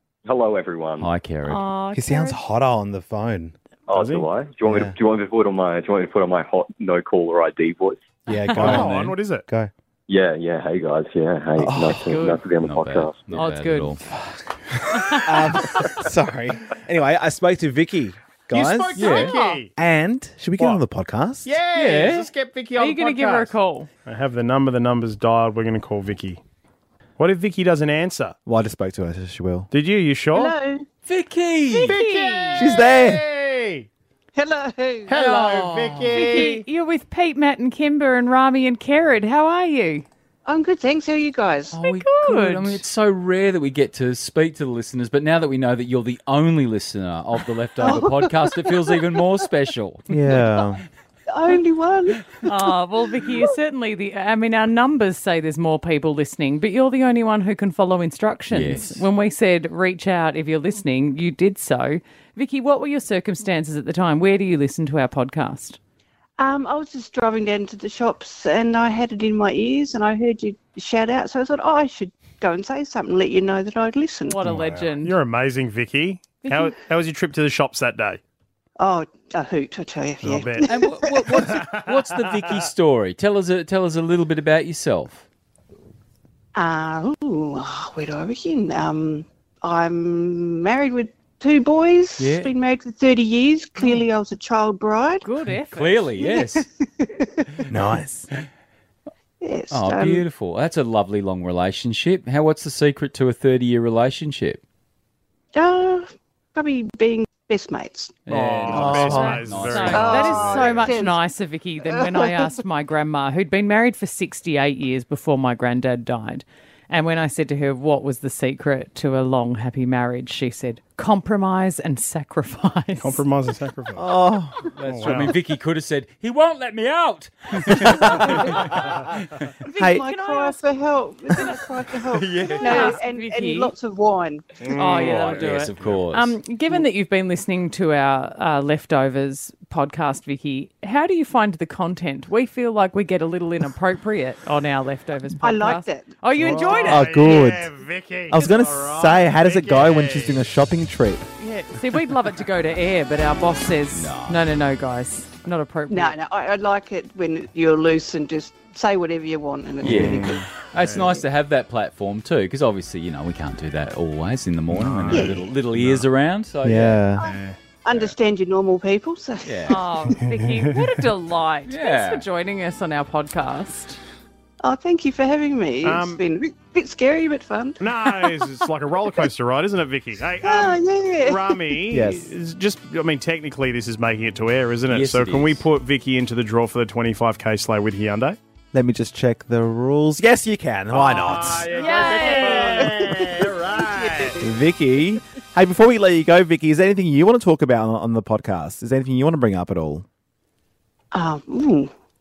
Hello, everyone. Hi, Kerry. Oh, he sounds hotter on the phone. oh, Does he? do I? Do you want me to? Do you want me to put on my? Do you want me to put on my hot no caller ID voice? Yeah, go Come on, on, what is it? go. Yeah, yeah. Hey guys. Yeah. Hey. Oh, nice, to, nice to be on the Not bad. podcast. Not bad Oh, it's at good. all. Um, sorry. Anyway, I spoke to Vicky, guys. you spoke to yeah. Vicky. And should we get What? on the podcast? Yeah, Yeah. let's get Vicky on are you the going to give her a podcast. call? I have the number, the number's dialed. We're going to call Vicky. What if Vicky doesn't answer? Well, I just spoke to her, so she will. Did you? You sure? Vicky. Vicky! She's there. Hey! Hello. Hello, Oh. Vicky. You're with Pete, Matt, and Kimber, and Rami and Kerrod. How are you? I'm good, thanks. How are you guys? Oh, we good. I mean, it's so rare that we get to speak to the listeners, but now that we know that you're the only listener of the Leftover podcast, it feels even more special. Yeah. Only one. Oh, well, Vicky, you're certainly the. I mean, our numbers say there's more people listening, but you're the only one who can follow instructions. Yes. When we said reach out if you're listening, you did so. Vicky, what were your circumstances at the time? Where do you listen to our podcast? Um, I was just driving down to the shops and I had it in my ears and I heard you shout out. So I thought, oh, I should go and say something, let you know that I'd listened. What a legend. You're amazing, Vicky. How, how was your trip to the shops that day? Oh, a hoot, I tell you. I'll Yeah. bet. And wha- wha- what's, the, what's the Vicky story? Tell us, a, tell us a little bit about yourself. Uh, ooh, where do I begin? Um, I'm married with two boys. Yeah. Been married for 30 years. Clearly, I was a child bride. Good effort. Clearly, yes. nice. Yes. Oh, um, beautiful. That's a lovely long relationship. How what's the secret to a 30-year relationship? uh, probably being best mates. Oh, best mates. Very nice. So, Oh, nice. that is so Nice. much Sense. nicer, Vicky, than when I asked my grandma, who'd been married for 68 years before my granddad died. And when I said to her, What was the secret to a long, happy marriage? She said, Compromise and sacrifice. Compromise and sacrifice. wow. That's I mean, Vicky could have said, "He won't let me out." Hey, I cry for help. Then I cry for help. No, Ask and, Vicky. and lots of wine. oh, yeah, that'll Oh, do yes, it. of course. Um, given that you've been listening to our uh, leftovers podcast, Vicky, how do you find the content? We feel like we get a little inappropriate on our leftovers podcast. I liked it. Oh, you enjoyed it? Oh, good. Yeah, Vicky. I was going to say, how does it go when she's Vicky. doing a shopping trip? Yeah. See, we'd love it to go to air, but our boss says, no, no, no, guys, not appropriate. No, no, I, I like it when you're loose and just say whatever you want, and it's really good. it's nice to have that platform too, because obviously, you know, we can't do that always in the morning when there are little, little ears around. So Oh, Yeah. Understand your normal people. So yeah. Oh, Vicky, what a delight. Yeah. Thanks for joining us on our podcast. oh, thank you for having me. It's Um, been a bit, bit scary but fun. No, it's, it's like a roller coaster ride, isn't it, Vicky? Hey, Oh um, yeah. Rami, Yes. is just I mean, technically, this is making it to air, isn't it? Yes, so, it can we is. put Vicky into the draw for the 25k sleigh with Hyundai? Let me just check the rules. Yes, you can. Why Ah, not? Vicky. Hey, before we let you go, Vicky, is there anything you want to talk about on, on the podcast? Is there anything you want to bring up at all? Um, ooh.